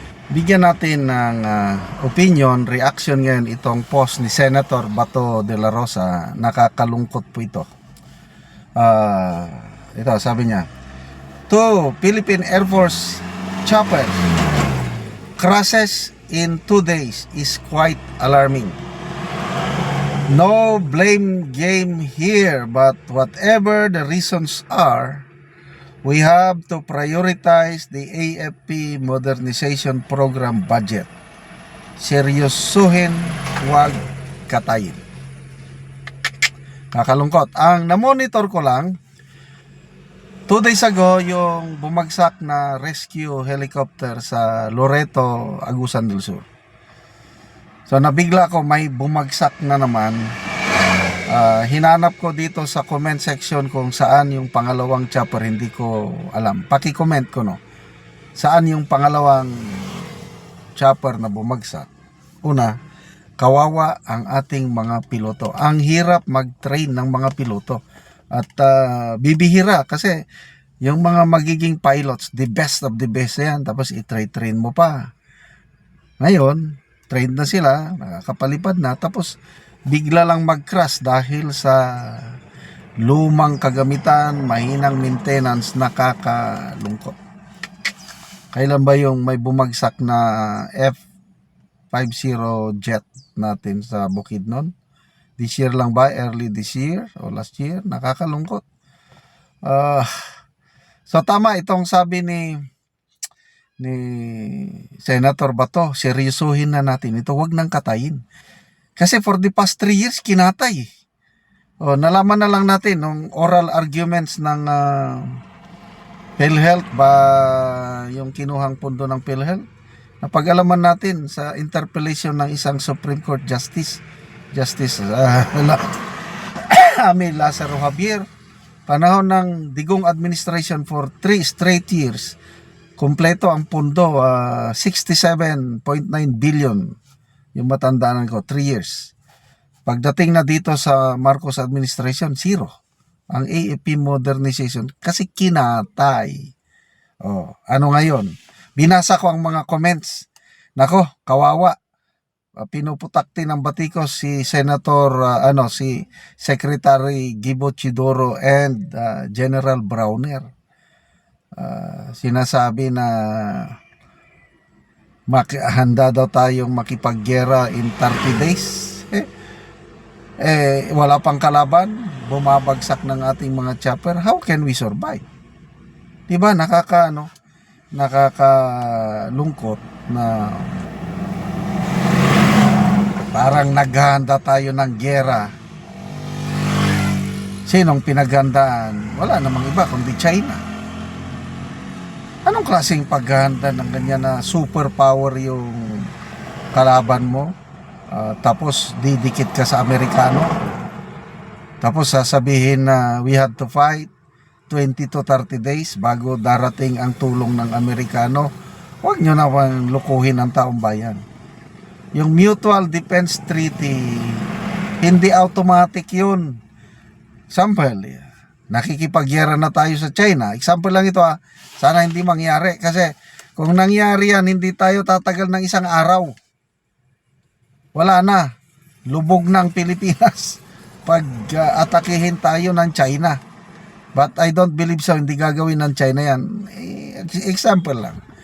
Bigyan natin ng ah, opinion, reaction ngayon itong post ni Senator Bato de la Rosa. Nakakalungkot po ito. Ah, ito, sabi niya, Two Philippine Air Force chopper crashes in two days is quite alarming. No blame game here, but whatever the reasons are, we have to prioritize the AFP modernization program budget. Seryosuhin, huwag katayin. Kakalungkot. Ang namonitor ko lang, two days ago, yung bumagsak na rescue helicopter sa Loreto, Agusan del Sur. So nabigla ko may bumagsak na naman. Ah, hinanap ko dito sa comment section kung saan yung pangalawang chopper, hindi ko alam. Paki-comment ko no. Saan yung pangalawang chopper na bumagsak? Una, kawawa ang ating mga piloto. Ang hirap mag-train ng mga piloto. At ah, bibihira kasi yung mga magiging pilots, the best of the best yan. Tapos i-train mo pa. Ngayon, trained na sila, nakakapalipad na, tapos bigla lang mag-crash dahil sa lumang kagamitan, mahinang maintenance, nakakalungkot. Kailan ba yung may bumagsak na F-50 jet natin sa Bukidnon? This year lang ba? Early this year o last year? Nakakalungkot. Ah, so tama itong sabi ni ni Senator Bato, seryosuhin na natin ito, wag nang katayin. Kasi for the past 3 years, kinatay. O, nalaman na lang natin nung oral arguments ng ah, PhilHealth ba yung kinuhang pundo ng PhilHealth. Napag-alaman natin sa interpellation ng isang Supreme Court Justice, Justice uh, Ami Lazaro Javier, panahon ng digong administration for 3 straight years, Kompleto ang pundo, ah, 67.9 billion yung matandaan ko, 3 years. Pagdating na dito sa Marcos administration, zero. Ang AFP modernization kasi kinatay. Oh, ano ngayon? Binasa ko ang mga comments. Nako, kawawa. Ah, Pinuputakti ng batikos si Senator ah, ano si Secretary Gibo Chidoro and ah, General Browner ah, sinasabi na handa daw tayong makipaggera in 30 days. Eh, wala pang kalaban, bumabagsak ng ating mga chopper. How can we survive? 'Di ba? Nakaka ano, nakakalungkot na parang naghahanda tayo ng gera. Sinong pinaghandaan? Wala namang iba kundi China. Anong klaseng paghahanda ng ganyan na superpower yung kalaban mo? Ah, tapos didikit ka sa Amerikano? Tapos sasabihin na we had to fight 20 to 30 days bago darating ang tulong ng Amerikano. Huwag nyo naman lukuhin ang taong bayan. Yung Mutual Defense Treaty, hindi automatic yun. Example, nakikipagyera na tayo sa China. Example lang ito ah. Sana hindi mangyari kasi kung nangyari yan, hindi tayo tatagal ng isang araw. Wala na. Lubog ng Pilipinas pag ah, atakihin tayo ng China. But I don't believe so. Hindi gagawin ng China yan. Eh, Example lang.